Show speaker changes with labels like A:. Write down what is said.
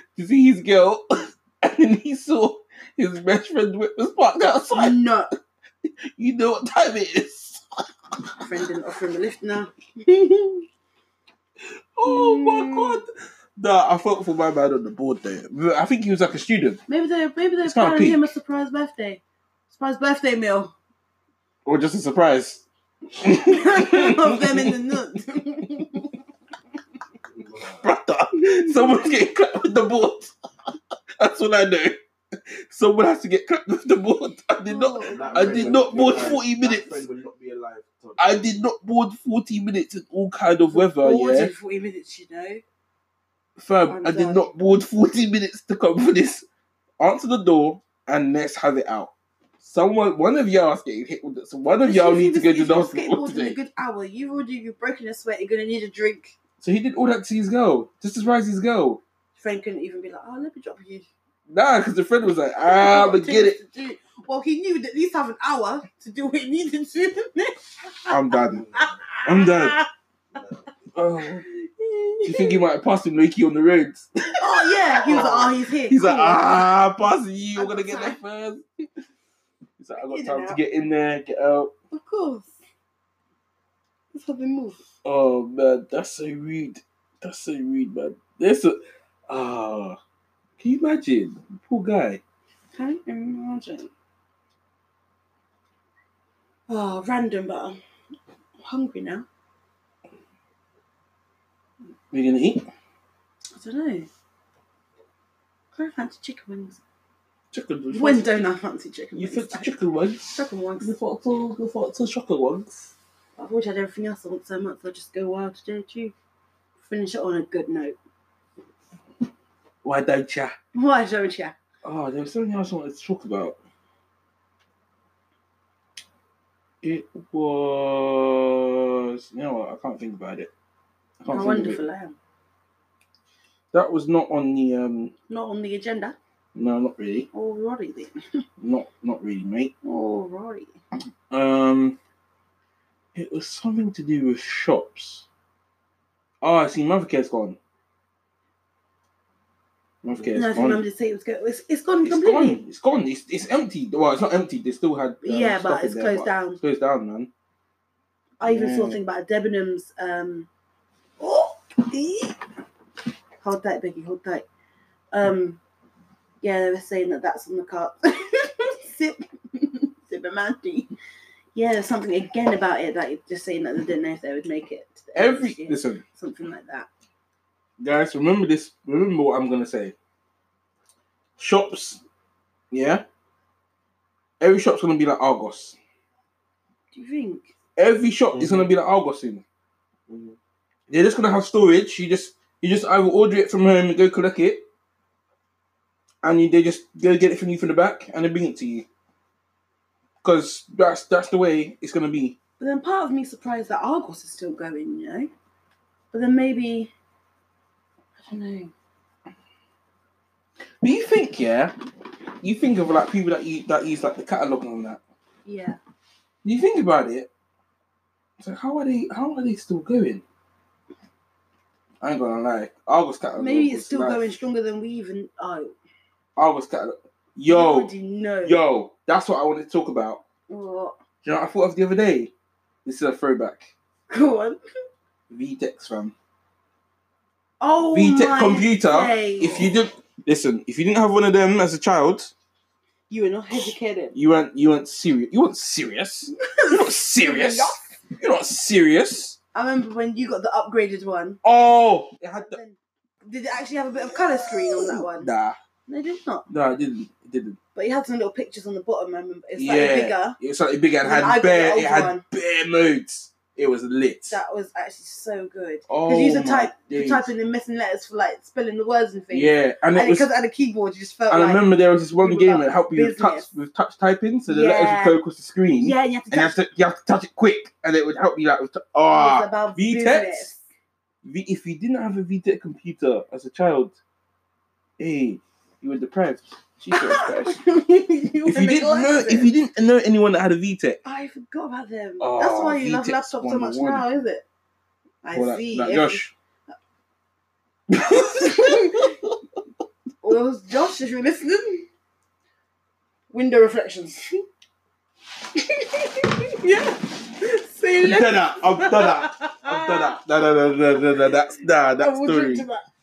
A: to see his girl, and then he saw his best friend whip was parked outside.
B: No,
A: You know what time it is?
B: friend didn't offer him a lift now.
A: Oh
B: Mm.
A: my god! Nah, I felt for my man on the board though. I think he was like a student
B: Maybe they maybe they're
A: It's kinda
B: planning
A: peak.
B: him a surprise birthday. Surprise birthday meal
A: or just a surprise.
B: of them in the nook.
A: brother. Someone's getting clapped with the board. That's all I know. Someone has to get clapped with the board. I did not. I did not board 40 minutes.
C: That friend would not be alive.
A: I did not board forty minutes in all kind of weather.
B: Or was
A: yeah,
B: it forty minutes, you know?
A: fam.
B: I'm
A: I did
B: done.
A: not board forty minutes to come for this. Answer the door and let's have it out. Someone, one of y'all is getting hit with this. One of y'all
B: If
A: need to
B: you-
A: go
B: if
A: to the
B: you're
A: hospital
B: skateboarding
A: today.
B: a good hour. You've already you've broken a sweat. You're gonna need a drink.
A: So he did all that to his girl, just to surprise his girl.
B: Friend couldn't even be like, "Oh, let me drop you."
A: Nah, because the friend was like, ah,
B: You've got
A: but
B: two
A: get it.
B: minutes to do- Well, he knew would at least have an hour to do what he needed to.
A: I'm done. I'm done. Oh. Do you think he might have passed him Loki on the roads?
B: oh yeah, he was like, "Oh, he's here."
A: He's like,
B: Cool.
A: ah, pass you.
B: I
A: We're gonna
B: got
A: get there first. He's like, I
B: In
A: got time
B: and
A: to
B: out.
A: get in there, get out.
B: Of course. That's how they move.
A: Oh man, that's so rude. That's so rude, man. There's a ah. Can you imagine, poor guy?
B: Can you imagine? Oh, random, but I'm hungry now.
A: We're gonna eat
B: I don't know. Kind of fancy chicken wings.
A: chicken. wings.
B: When don't I fancy chicken
A: you
B: wings?
A: said
B: Like,
A: chicken wings?
B: chicken wings.
A: You thought so? You thought so? Chicken wings?
B: I've always had everything else I want so much. I just go wild today too. Finish it on a good note.
A: Why don't ya?
B: Why don't you?
A: Oh, there was something else I wanted to talk about. It was. You know what? I can't think about it. I can't
B: How
A: think of it.
B: wonderful I am.
A: That was not on the um.
B: Not on the agenda.
A: No, not really.
B: Alrighty then.
A: Not not really, mate.
B: Alrighty.
A: Um, it was something to do with shops. Oh, I see. Mothercare's gone. Mothercare's
B: no, I
A: gone.
B: remember to say it was go. It's, it's gone
A: It's
B: completely.
A: gone. It's gone. It's it's empty. Well, it's not empty. They still had. uh,
B: Yeah,
A: stuff
B: but
A: in
B: it's
A: there,
B: closed
A: but
B: down.
A: It's closed down, man.
B: I even saw a
A: Mm.
B: thing about Debenhams. Um, oh, eh. hold tight, Biggie, hold tight. Um, yeah, they were saying that that's on the cart. Sip, sip a Mandy. Yeah, there's something again about it, like just saying that they didn't know if they would make it. to the end of
A: Every
B: this year,
A: listen,
B: something like that.
A: guys. Remember this. Remember what I'm gonna say. Shops, yeah. Every shop's gonna be like Argos.
B: Do you think?
A: Every shop is
C: Mhm.
A: gonna be like Argos in. They're just gonna have storage. You just you just either order it from home and go collect it, and you, they just go get it from you from the back and they bring it to you. Because that's that's the way it's gonna be.
B: But then part of me surprised that Argos is still going, you know? But then maybe, I don't know.
A: Do you think yeah? You think of like people that you that use like the catalog and all that.
B: Yeah.
A: You think about it. So how are they? How are they still going? I ain't gonna lie. Argos catalog.
B: Maybe
A: was
B: it's still
A: like-
B: going stronger than we even. Oh,
A: Argos catalog.
B: you
A: Yo,
B: already know.
A: yo, that's what I wanted to talk about.
B: What?
A: Do you know what I thought of the other day? This is a throwback.
B: Go on.
A: VTEX fam.
B: Oh,
A: VTech
B: my
A: computer,
B: days.
A: If you didn't listen, if you didn't have one of them as a child,
B: you were not educated.
A: you weren't you weren't serious. You weren't serious. You're not serious. You're not serious.
B: I remember when you got the upgraded one.
A: Oh, it had the,
B: Did it actually have a bit of color screen on that one?
A: nah,
B: No, it did not.
A: nah, it didn't. It didn't.
B: But it had some little pictures on the bottom. I remember it's
A: Yeah.
B: like bigger.
A: It was slightly bigger and
B: Then I got
A: had
B: the
A: bare.
B: old
A: It had
B: one.
A: bare modes. It was lit.
B: That was actually so good.
A: oh,
B: Because you used to
A: my
B: type, you
A: days.
B: type in the missing letters for like spelling the words and things.
A: Yeah, and it
B: And
A: was.
B: because
A: And
B: I had a keyboard, you just felt
A: I
B: like
A: remember there was this
B: you
A: one
B: were
A: game
B: about
A: that helped you with touch
B: business.
A: with touch typing, so the
B: Yeah.
A: letters would go across the screen,
B: yeah, and you have to
A: and you
B: touch.
A: have to you have to touch it quick, and it would help you like with t- ah.
B: Oh, it's about
A: VTech?
B: business.
A: V- if you didn't have a VTech computer as a child, hey, you were deprived. Jesus Christ.
B: you
A: if you didn't know, if you didn't know anyone that had a E VTech,
B: I forgot about them.
A: Oh,
B: That's why you love
A: VTech
B: laptops so much
A: 101.
B: now, is it? I
A: well, like-
B: see.
A: like
B: Every-
A: Josh.
B: Well, Josh, if you're listening, window reflections. yeah. See,
A: I've
B: look.
A: done that. I've done that. I've done that. Nah, nah, nah, nah, nah, nah, that's- nah,
B: I
A: that
B: will drink
A: story.
B: to that.